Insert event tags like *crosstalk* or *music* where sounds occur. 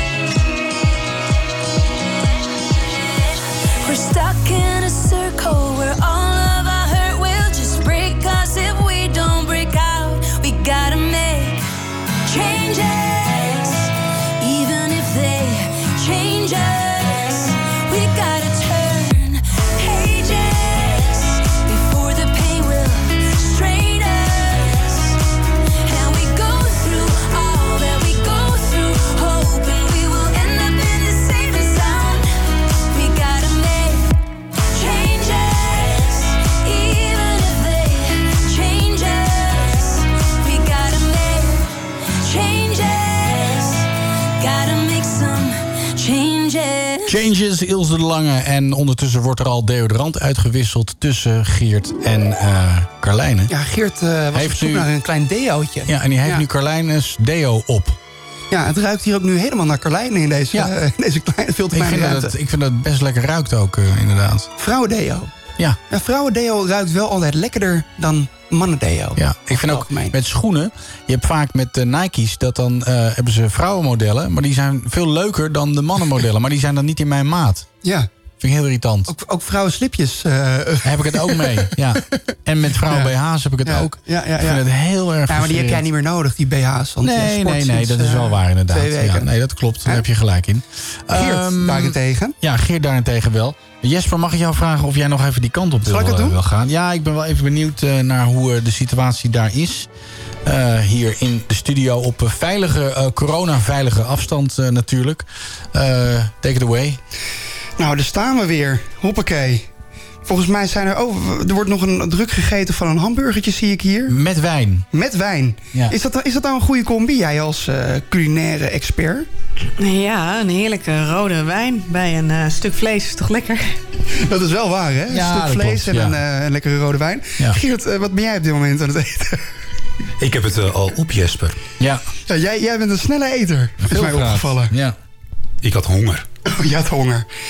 We're stuck in a circle where all of our hurt will just break us if we don't break out. We gotta make changes, even if they change us. We gotta turn pages before the pain will strain us. And we go through all that we go through, hoping we will end up in the safe and sound. We gotta make changes, even if they change us. We gotta make changes. Gotta make some changes. Changes, Ilse de Lange. En ondertussen wordt er al deodorant uitgewisseld tussen Geert en eh Carlijne. Ja, Geert eh, was Heeft op zoek u- naar een klein deootje. Ja, en die heeft nu Carlijnes deo op. Ja, het ruikt hier ook nu helemaal naar Carlijn *laughs* in deze, eh, deze kleine, veel te Ik kleine vind, dat, ruimte. het- ik vind dat het best lekker ruikt ook, eh, inderdaad. Vrouwendeo. Ja. ja. Vrouwendeo ruikt wel altijd lekkerder dan mannendeo. Ja, ik vind ook met schoenen. Je hebt vaak met de Nike's dat dan eh, hebben ze vrouwenmodellen. Maar die zijn veel leuker dan de mannenmodellen. maar die zijn dan niet in mijn maat. Ja. Vind ik heel irritant. Ook, ook eh, vrouwen slipjes. heb ik het ook mee, ja. En met vrouwen BH's heb ik het Ja, ook. Ja, ja, ja. Ik vind het heel erg Ja, maar die heb jij frustrerend. niet meer nodig, die BH's. Want die nee, sport nee, nee, sinds, dat is eh, wel waar inderdaad. Twee weken. Ja, nee, dat klopt. Daar heb je gelijk in. Geert Ehm, daarentegen. Ja, Geert daarentegen wel. Jesper, mag ik jou vragen of jij nog even die kant op Zal ik wil, eh, het doen? wil gaan? Ja, ik ben wel even benieuwd eh, naar hoe eh, de situatie daar is. Eh, hier in de studio op eh, veilige, eh, corona-veilige afstand eh, natuurlijk. Eh, take it away. Nou, daar staan we weer. Hoppakee. Volgens mij zijn er... Oh, er wordt nog een druk gegeten van een hamburgertje, zie ik hier. Met wijn. Met wijn. Ja. Is, dat, is dat nou een goede combi, jij als eh, culinaire expert? Ja, een heerlijke rode wijn bij een eh, stuk vlees is toch lekker? *laughs* Dat is wel waar, hè? Ja, een dat stuk vlees klopt, en ja. een, eh, een lekkere rode wijn. Ja. Geert, eh, wat ben jij op dit moment aan het eten? Ik heb het eh, al op, Jesper. Ja. *laughs* Ja, jij, jij bent een snelle eter, is mij opgevallen. Ja. Ik had honger. Oh, je had honger.